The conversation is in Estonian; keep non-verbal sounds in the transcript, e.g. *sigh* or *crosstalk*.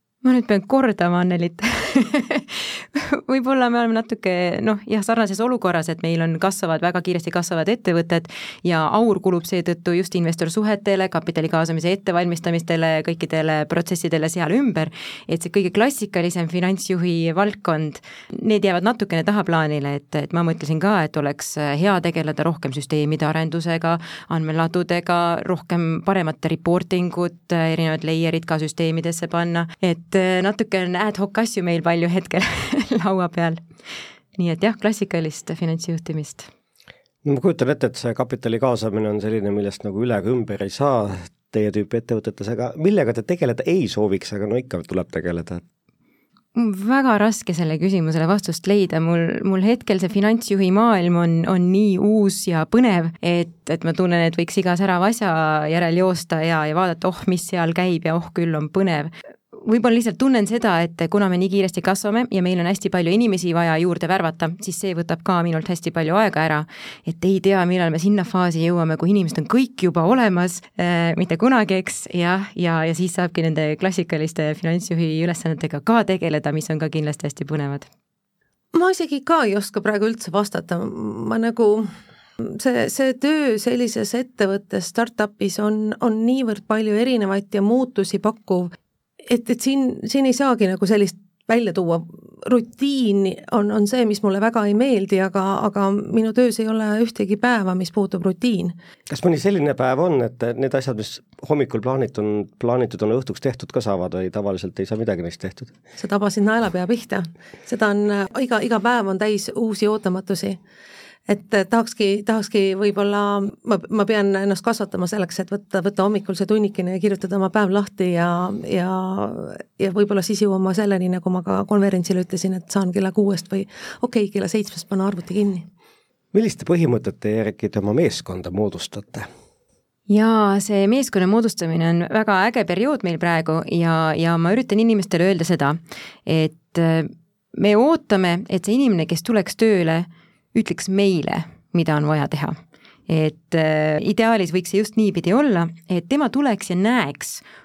ma nüüd pean kordama Annelit. *laughs* Võib-olla me oleme natuke noh, jah, sarnases olukorras, et meil on kasvavad, väga kiiresti kasvavad ettevõtted ja aur kulub seetõttu just investorsuhetele, kapitali kaasamise ettevalmistamistele, kõikidele protsessidele seal ümber, et see kõige klassikalisem finantsjuhi valdkond, need jäävad natukene tahaplaanile, et, et ma mõtlesin ka, et oleks hea tegeleda rohkem süsteemide arendusega, andmeladudega, rohkem paremat reporting ut, erinevad layer'id ka süsteemidesse panna, et et äh, natuke on ad hoc asju meil palju hetkel *laughs* laua peal. nii et jah, klassikalist finantsjuhtimist. no ma kujutan ette, et see kapitali kaasamine on selline, millest nagu üle ega ümber ei saa teie tüüpi ettevõtetes, aga millega te tegeleda ei sooviks, aga no ikka tuleb tegeleda? väga raske selle küsimusele vastust leida, mul, mul hetkel see finantsjuhi maailm on, on nii uus ja põnev, et, et ma tunnen, et võiks iga särava asja järel joosta ja, ja vaadata, oh, mis seal käib ja oh küll on põnev võib-olla lihtsalt tunnen seda, et kuna me nii kiiresti kasvame ja meil on hästi palju inimesi vaja juurde värvata, siis see võtab ka minult hästi palju aega ära. et ei tea, millal me sinna faasi jõuame, kui inimesed on kõik juba olemas äh,, mitte kunagi, eks, jah, ja, ja, ja siis saabki nende klassikaliste finantsjuhi ülesannetega ka tegeleda, mis on ka kindlasti hästi põnevad. ma isegi ka ei oska praegu üldse vastata, ma nagu see, see töö sellises ettevõttes, startup'is on, on niivõrd palju erinevaid ja muutusi pakkuv, et, et siin, siin ei saagi nagu sellist välja tuua. rutiin on, on see, mis mulle väga ei meeldi, aga, aga minu töös ei ole ühtegi päeva, mis puutub rutiin. kas mõni selline päev on, et need asjad, mis hommikul plaanitud, plaanitud on õhtuks tehtud ka saavad või tavaliselt ei saa midagi neist tehtud? sa tabasid naelapea pihta. seda on, iga, iga päev on täis uusi ootamatusi et tahakski, tahakski võib-olla, ma, ma pean ennast kasvatama selleks, et võtta, võtta hommikul see tunnikene ja kirjutada oma päev lahti ja, ja, ja võib-olla siis jõuan ma selleni, nagu ma ka konverentsil ütlesin, et saan kella kuuest või okei okay,, kella seitsmest panna arvuti kinni. milliste põhimõtete järgi te oma meeskonda moodustate? jaa, see meeskonna moodustamine on väga äge periood meil praegu ja, ja ma üritan inimestele öelda seda, et me ootame, et see inimene, kes tuleks tööle, ütleks meile, mida on vaja teha. et äh, ideaalis võiks see just niipidi olla, et tema tuleks ja näeks,